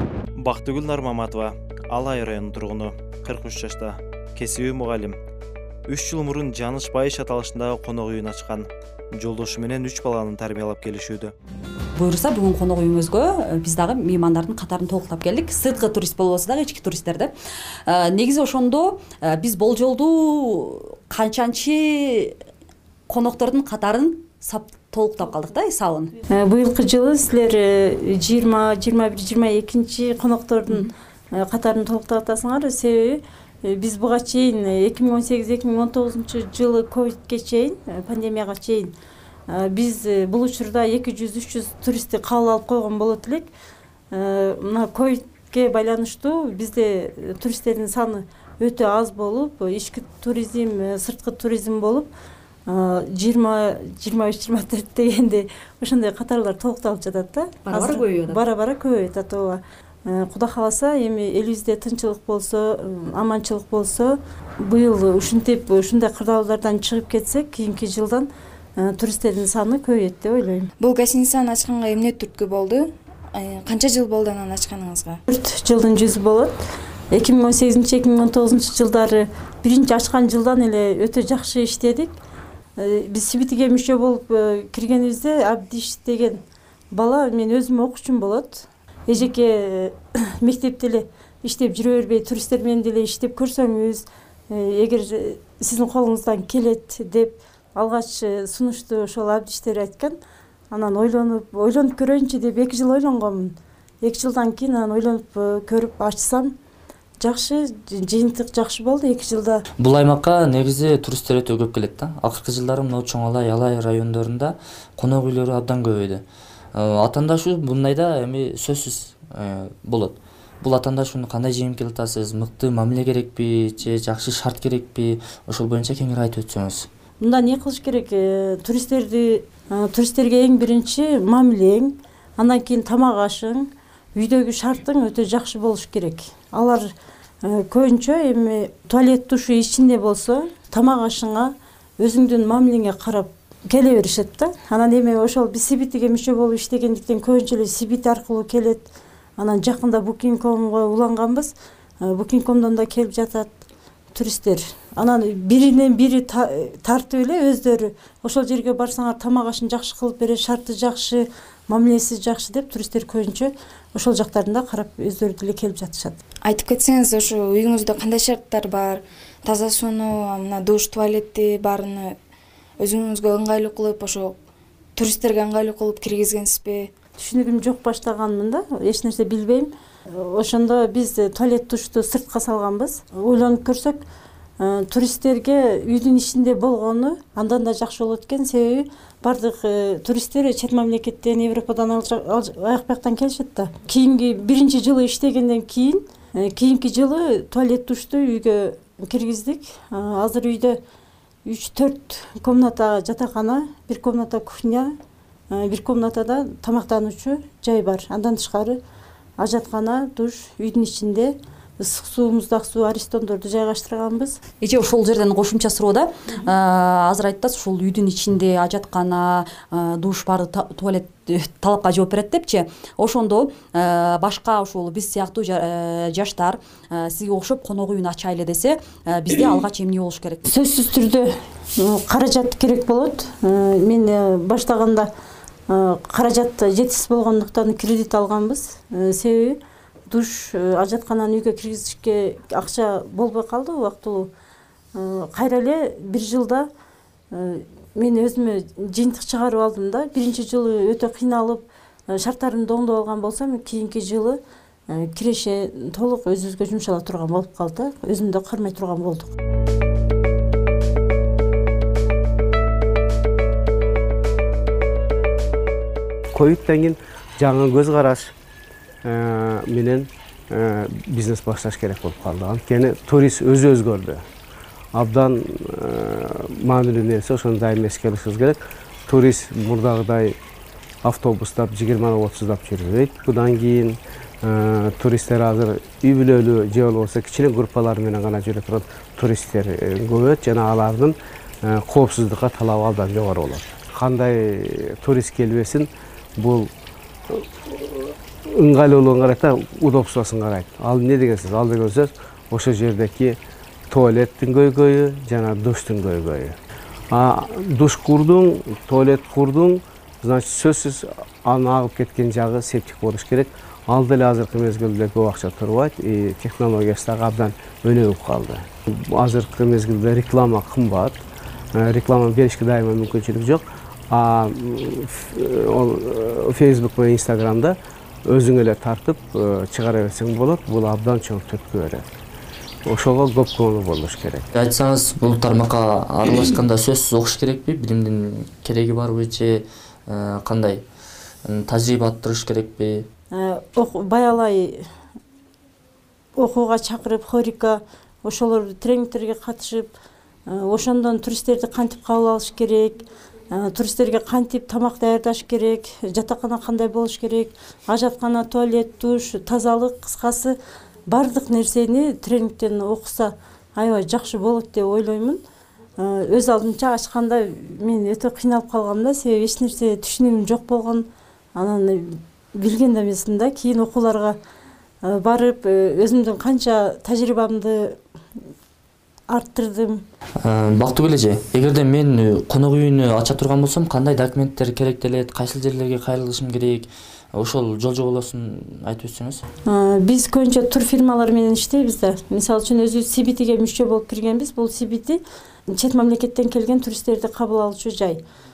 бактыгүл нармаматова алай районунун тургуну кырк үч жашта кесиби мугалим. Үч жыл мурун жаныч байыш аталышындагы конок үйүн ачкан. Жолдошу менен үч баланы тарбиялап келишүүдө буюрса бүгүн конок үйүңүзгө э, биз дагы меймандардын катарын толуктап келдик. Сырткы турист болбосо дагы ички туристтер да. Э, негизи ошондо э, биз болжолдуу канчанчы коноктордун катарын толуктап калдык да эсабын быйылкы жылы силер жыйырма жыйырма бир жыйырма экинчи коноктордун катарын толуктап атасыңар. Себеби биз буга чейин эки миң он сегиз эки миң он тогузунчу жылы ковидке чейин пандемияга чейин биз э, бул учурда эки жүз үч жүз туристти кабыл алып койгон болот элек. Э, мына ковидке байланыштуу бизде э, туристтердин саны өтө аз болуп ички туризм сырткы туризм болуп жыйырма жыйырма үч жыйырма төрт дегенде ошондой катарлар толукталып жатат да. Бара бара көбөйүп атат. Бара бара көбөйүп атат ооба. Кудай кааласа эми элибизде тынччылык болсо аманчылык болсо быйыл ушинтип ушундай кырдаалдардан чыгып кетсек кийинки жылдан Э, туристтердин саны көбөйөт деп ойлойм. Бул гостиницаны ачканга эмне түрткү болду? Э, канча жыл болду анан ачканыңызга? Төрт жылдын жүзү болот. Эки миң он сегизинчи эки миң он тогузунчу жылдары биринчи ачкан жылдан эле өтө жакшы иштедик э, биз сибитиге мүчө болуп киргенибизде абдиш деген бала мен өзүм окуучум болот. Эжеке мектепте эле иштеп жүрө бербей туристтер менен деле иштеп көрсөңүз эгер сиздин колуңуздан келет деп алгач э, сунушту ошол абдиштер айткан анан ойлонуп ойлонуп көрөйүнчү деп эки жыл ойлонгонмун. Эки жылдан кийин анан ойлонуп э, көрүп ачсам жакшы жыйынтык жакшы болду. Эки жылда бул аймакка негизи туристтер өтө көп келет да. Акыркы жылдары мына чоң алай алай райондорунда конок үйлөрү абдан көбөйдү э, атаандашуу мындайда эми сөзсүз болот. Бул атаандашууну кандай жеңип келатасыз? Мыкты мамиле керекпи же жакшы шарт керекпи? Ошол боюнча кеңири айтып өтсөңүз мында эмне кылыш керек? Э, туристтерди э, туристтерге эң биринчи мамилең андан кийин тамак ашың үйдөгү шартың өтө жакшы болуш керек. Алар э, көбүнчө эми туалет душу ичинде болсо тамак ашыңа өзүңдүн мамилеңе карап келе беришет да. Анан эми ошол биз сибитиге мүчө болуп иштегендиктен көбүнчө эле сибит аркылуу келет. Анан жакында букинг комго уланганбыз. Букинг комдон да келип жатат туристтер анан биринен бири тартып эле өздөрү ошол жерге барсаңар тамак ашын жакшы кылып берет шарты жакшы мамилеси жакшы деп туристтер көбүнчө ошол жактарын да карап өздөрү деле келип жатышат. Айтып кетсеңиз ошо үйүңүздө кандай шарттар бар? Таза сууну мына душ туалетти баарыны өзүңүзгө ыңгайлуу кылып ошо туристтерге ыңгайлуу кылып киргизгенсизби? Түшүнүгүм жок баштаганмын да эч нерсе билбейм. Ошондо биз туалет душту сыртка салганбыз. Ойлонуп көрсөк туристтерге үйдүн ичинде болгону андан да жакшы болот экен. Себеби баардык э, туристтер чет мамлекеттен европадан аяк бияктан келишет да. Кийинки биринчи жылы иштегенден кийин э, кийинки жылы туалет душту үйгө киргиздик. Азыр үйдө үч төрт комната жатакана бир комната кухня бир комнатада тамактануучу жай бар. Андан тышкары ажаткана душ үйдүн ичинде ысык суубузду ак суу аристондорду жайгаштырганбыз. Эже ошол жерден кошумча суроо да. Азыр айтып ушул үйдүн ичинде ажаткана душ бар туалет э, талапка жооп берет депчи. Ошондо э, башка ушул биз сыяктуу э, жаштар сизге окшоп конок үйүн ачайлы десе бизде алгач эмне болуш керек? Сөзсүз түрдө каражат керек болот. Мен баштаганда каражат жетишсиз болгондуктан кредит алганбыз. Себеби душ э, ажаткананы үйгө киргизишке акча болбой калды. Убактылуу э, кайра эле бир жылда э, мен өзүмө жыйынтык чыгарып алдым да. Биринчи жылы өтө кыйналып шарттарымды оңдоп алган болсом кийинки жылы киреше толук өзүбүзгө жумшала турган болуп калды. Да өзүмдү кармай турган болдук. Андан кийин жаңы көз караш менен бизнес башташ керек болуп калды. Анткени турист өзү өзгөрдү. Абдан маанилүү нерсе ошону дайыма эске алышыбыз керек. Турист мурдагыдай автобустап жыйырма отуздап жүрбөйт. Будан кийин туристтер азыр үй бүлөлүү же болбосо кичине группалар менен гана жүрө турган туристтер көбөйөт жана алардын коопсуздукка талабы абдан жогору болот. Кандай турист келбесин бул ыңгайлуулугун карайт да удобствосун карайт. Ал эмне деген сөз ал деген сөз ошол жердеки туалеттин көйгөйү жана душтун көйгөйү. Душ курдуң туалет курдуң значит сөзсүз анын агып кеткен жагы септик болуш керек. Ал деле азыркы мезгилде көп акча турбайт и технологиясы дагы абдан өнүгүп калды. Азыркы мезгилде реклама кымбат. Реклама беришке дайыма мүмкүнчүлүк жок. А фейсбук менен инстаграмда өзүң эле тартып чыгара берсең болот бул абдан чоң түрткү берет ошого көп көңүл бурулуш керек. Айтсаңыз бул тармакка аралашканда сөзсүз окуш керекпи? Билимдин кереги барбы же кандай? Тажрыйба арттырыш керекпи? Баягылай окууга чакырып хорика ошолор тренингтерге катышып ошондон туристтерди кантип кабыл алыш керек туристтерге кантип тамак даярдаш керек жатакана кандай болуш керек ажаткана туалет душ тазалык кыскасы баардык нерсени тренингден окуса аябай жакшы болот деп ойлоймун. Өз алдымча ачканда мен өтө кыйналып калгам да себеби эч нерсе түшүнүгүм жок болгон. Анан билген да эмесмин да кийин окууларга барып өзүмдүн канча тажрыйбамды арттырдым. Бактыгүл эже эгерде мен конок үйүнү ача турган болсом кандай документтер керектелет кайсыл жерлерге кайрылышым керек? Ошол жол жоболосун айтып өтсөңүз. Биз көбүнчө тур фирмалар менен иштейбиз да. Мисалы үчүн өзүбүз сибитиге мүчө болуп киргенбиз. Бул сибити чет мамлекеттен келген туристтерди кабыл алуучу жай.